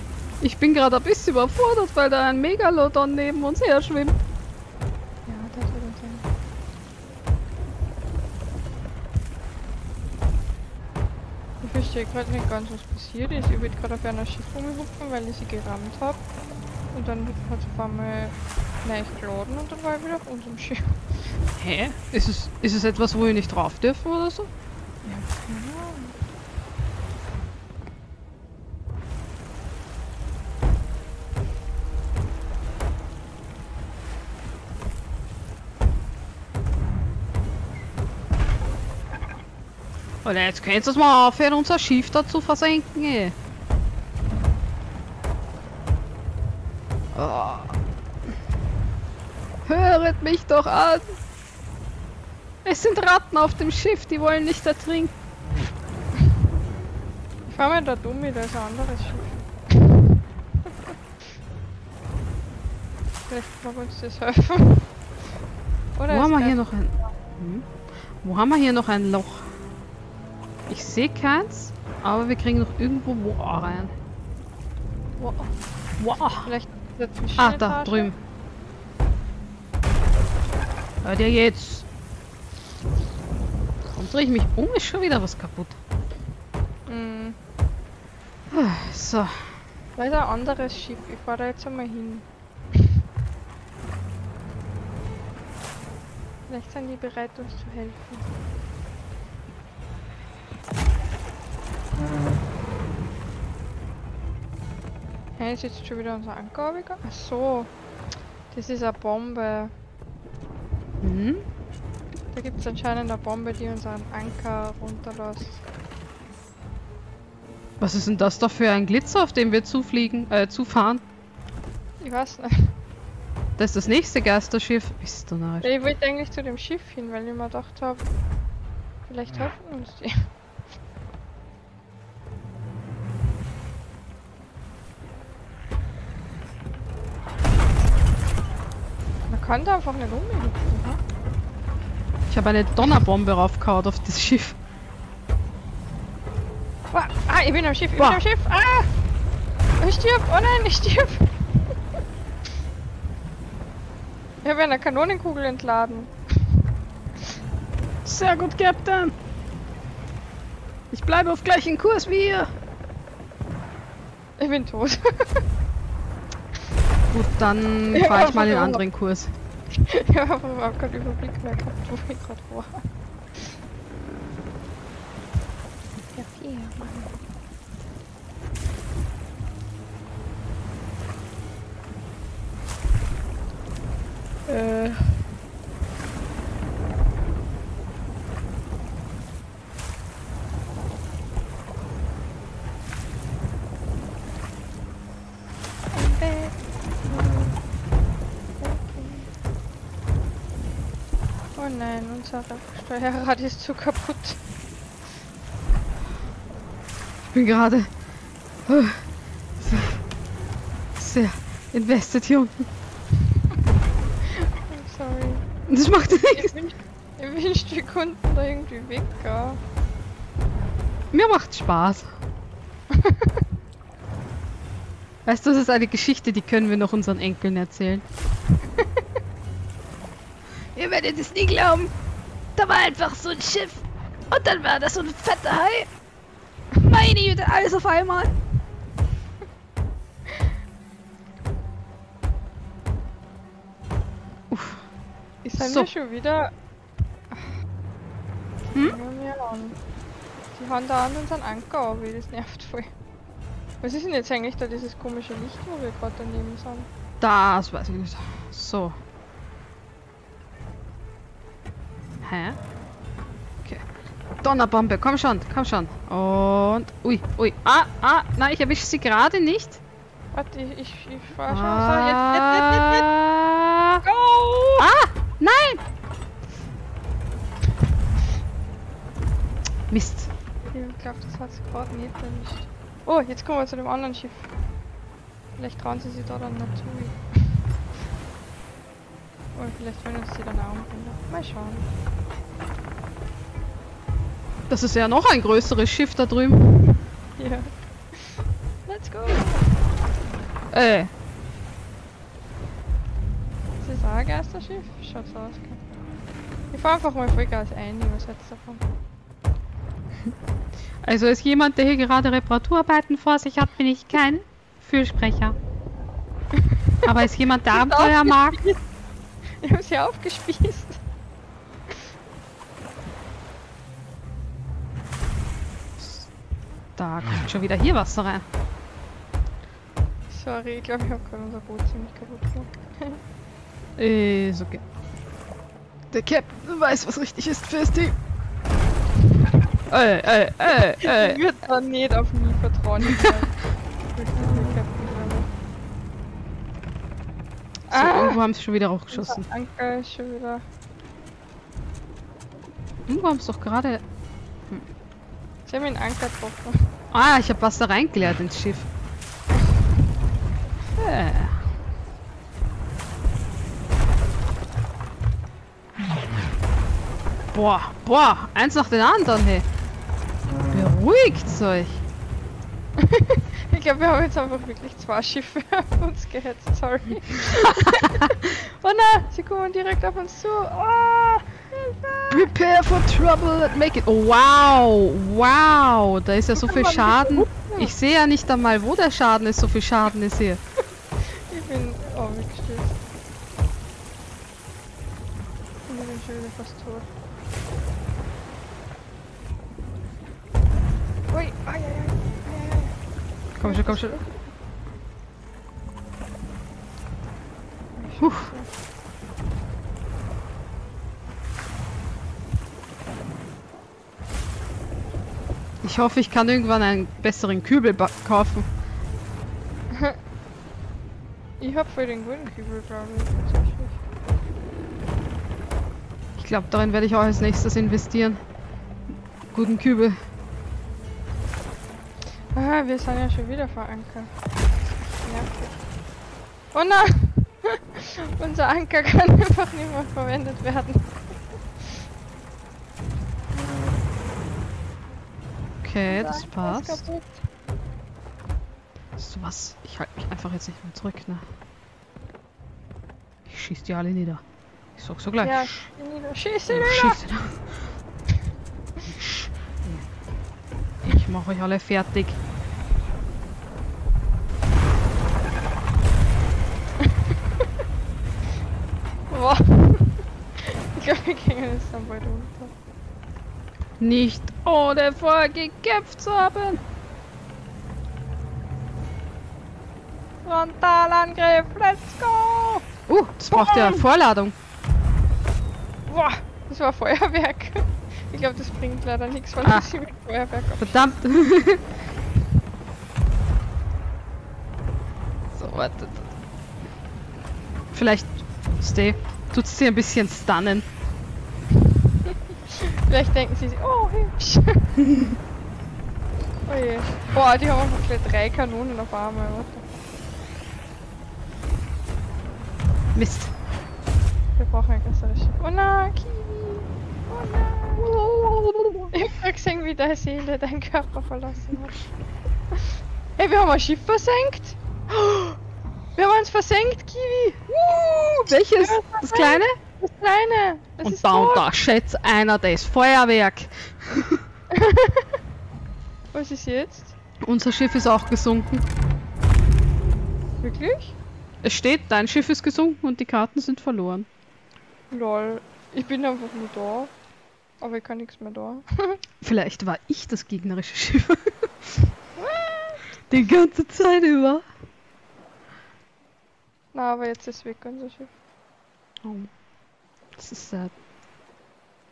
Ich bin gerade ein bisschen überfordert, weil da ein Megalodon neben uns her schwimmt. Ja, das wird sein. Ich verstehe gerade nicht ganz, was passiert ist. Ich wollte gerade auf einer Schiff rumhupfen, weil ich sie gerammt habe. Und dann hat es auf einmal neu geladen und dann war ich wieder auf unserem Schiff. Hä? Ist es, ist es etwas, wo wir nicht drauf dürfen oder so? Ja, keine Ahnung. Oder jetzt könnt ihr es mal aufhören, unser Schiff da zu versenken, ey. Oh. Höret mich doch an! Es sind Ratten auf dem Schiff, die wollen nicht ertrinken. Ich fahr mal da dumm mit, das ist ein anderes Schiff. Vielleicht mag uns das helfen. Oder Wo haben wir hier noch ein... Hm? Wo haben wir hier noch ein Loch? Ich sehe keins, aber wir kriegen noch irgendwo Boah rein. Wow. Wow. Vielleicht Ah, da drüben. Hört ihr jetzt? Warum drehe ich mich um? Ist schon wieder was kaputt. Mhm. So. Da ist ein anderes Schiff. Ich fahre da jetzt einmal hin. Vielleicht sind die bereit, uns zu helfen. Hey, ist jetzt schon wieder unser Anker? Ach so. Das ist eine Bombe. Mhm. Da gibt es anscheinend eine Bombe, die unseren Anker runterlässt. Was ist denn das da für ein Glitzer, auf dem wir zufliegen, äh, zufahren? Ich weiß nicht. Das ist das nächste Geisterschiff. Bist du narrisch? Ich wollte eigentlich zu dem Schiff hin, weil ich mir gedacht habe, vielleicht helfen uns die. Da einfach nicht umhüpfen? Ich habe eine Donnerbombe raufgehauen auf das Schiff. Ah, ich bin am Schiff, ich Wow. bin am Schiff! Ah! Ich stirb! Oh nein, ich stirb! Ich habe eine Kanonenkugel entladen. Sehr gut, Captain. Ich bleibe auf gleichen Kurs wie ihr. Ich bin tot. Gut, dann Ja, fahre ich mal den anderen Kurs. ich habe aber überhaupt keinen Überblick mehr gehabt, wo ich gerade war. Ja, vier, Mann. Äh. Oh nein, unser Steuerrad ist zu kaputt. Ich bin gerade äh, sehr, invested hier unten. I'm sorry. Das macht nichts. Ich wünschte, wir konnten da irgendwie weg, gell? Mir macht Spaß. Weißt du, das ist eine Geschichte, die können wir noch unseren Enkeln erzählen. Ihr werdet es nie glauben. Da war einfach so ein Schiff. Und dann war das so ein fetter Hai. Meine Güte, alles auf einmal. Uff. Ich sind So. schon wieder. Hm? Die haben da an unseren Anker auf, das nervt voll. Was ist denn jetzt eigentlich da dieses komische Licht, wo wir gerade daneben sind? Das weiß ich nicht. So. Hä? Okay. Donnerbombe, komm schon, komm schon. Und. Ui, ui. Ah, ah, nein, ich erwische sie gerade nicht. Warte, ich, ich, ich fahr schon. So, jetzt, jetzt, jetzt, jetzt, Ah, jetzt. Go! ah, nein! Mist. Ich glaube, das hat es gerade nicht erwischt. Oh, jetzt kommen wir zu dem anderen Schiff. Vielleicht trauen sie sich da dann nicht zu. Oder vielleicht wollen uns die dann auch umbringen. Mal schauen. Das ist ja noch ein größeres Schiff da drüben. Ja. Let's go! Äh, Ist das auch ein Geisterschiff? Schaut so aus. Ich fahr einfach mal Vollgas ein, was hältst du davon? also ist jemand, der hier gerade Reparaturarbeiten vor sich hat, bin ich kein Fürsprecher. Aber ist jemand, der Abenteuer mag? Ich hab sie aufgespießt. Da kommt schon wieder hier Wasser rein. Sorry, ich glaube, ich habe gerade unser Boot ziemlich kaputt gemacht. Ist okay. Der Captain weiß, was richtig ist für das Team. Ey, ey, ey, Ich ey. würde da nicht auf mich vertrauen. Ich ich will nicht Captain. So, Ah! irgendwo haben sie schon wieder hochgeschossen. Ist schon wieder. Irgendwo haben sie doch gerade... Sie haben den Anker getroffen. Ah, ich habe Wasser reingeleert ins Schiff. Äh. Boah, boah, eins nach dem anderen, hey. Beruhigt euch. Ich glaube, wir haben jetzt einfach wirklich zwei Schiffe auf uns gehetzt. Sorry. oh nein, sie kommen direkt auf uns zu. Oh! Prepare for trouble and make it. Oh, wow, wow, da ist ja so viel Schaden. Ich sehe ja nicht einmal, wo der Schaden ist. So viel Schaden ist hier. Ich bin oh, weggestürzt. Und ich bin schon wieder fast tot. Ui, ai, ai, ai, ai. Komm schon, komm schon. Puh. Ich hoffe, ich kann irgendwann einen besseren Kübel kaufen. Ich hab voll den guten Kübel, glaube ich. tatsächlich. Ich glaube, darin werde ich auch als nächstes investieren. Guten Kübel. Ah, wir sind ja schon wieder verankert. Nervig. Oh nein! Unser Anker kann einfach nicht mehr verwendet werden. Okay, das passt. Weißt du was? Ich halte mich einfach jetzt nicht mehr zurück, ne? Ich schieß die alle nieder. Ich sag so gleich. Ja, Sch- schieß ich nieder! schieß nieder. Ich mach euch alle fertig. Boah. Ich glaube, wir gehen jetzt dann bald runter. Nicht ohne vorher gekämpft zu haben. Frontalangriff, let's go! Uh, das braucht ja Boom. Vorladung. Boah, das war Feuerwerk. Ich glaube, das bringt leider nichts, weil Ah. ich sie mit Feuerwerk ab. Verdammt. so, warte. Vielleicht, Stay, tut's dir ein bisschen stunnen. Vielleicht denken sie sich, oh, hübsch. oh je. Boah, die haben einfach gleich drei Kanonen auf einmal. Mist. Wir brauchen ein größeres Schiff. Oh nein, Kiwi! Oh nein! Ich hab gesehen, wie deine Seele deinen Körper verlassen hat. Hey, wir haben ein Schiff versenkt! Wir haben uns versenkt, Kiwi! Uh, welches? Das kleine? Das kleine! Das Und ist da und da schätzt einer das Feuerwerk. Was ist jetzt? Unser Schiff ist auch gesunken. Wirklich? Es steht, dein Schiff ist gesunken und die Karten sind verloren. Lol. Ich bin einfach nur da. Aber ich kann nichts mehr da. Vielleicht war ich das gegnerische Schiff. Die ganze Zeit über. Na, aber jetzt ist weg unser Schiff. Oh. Das ist sad.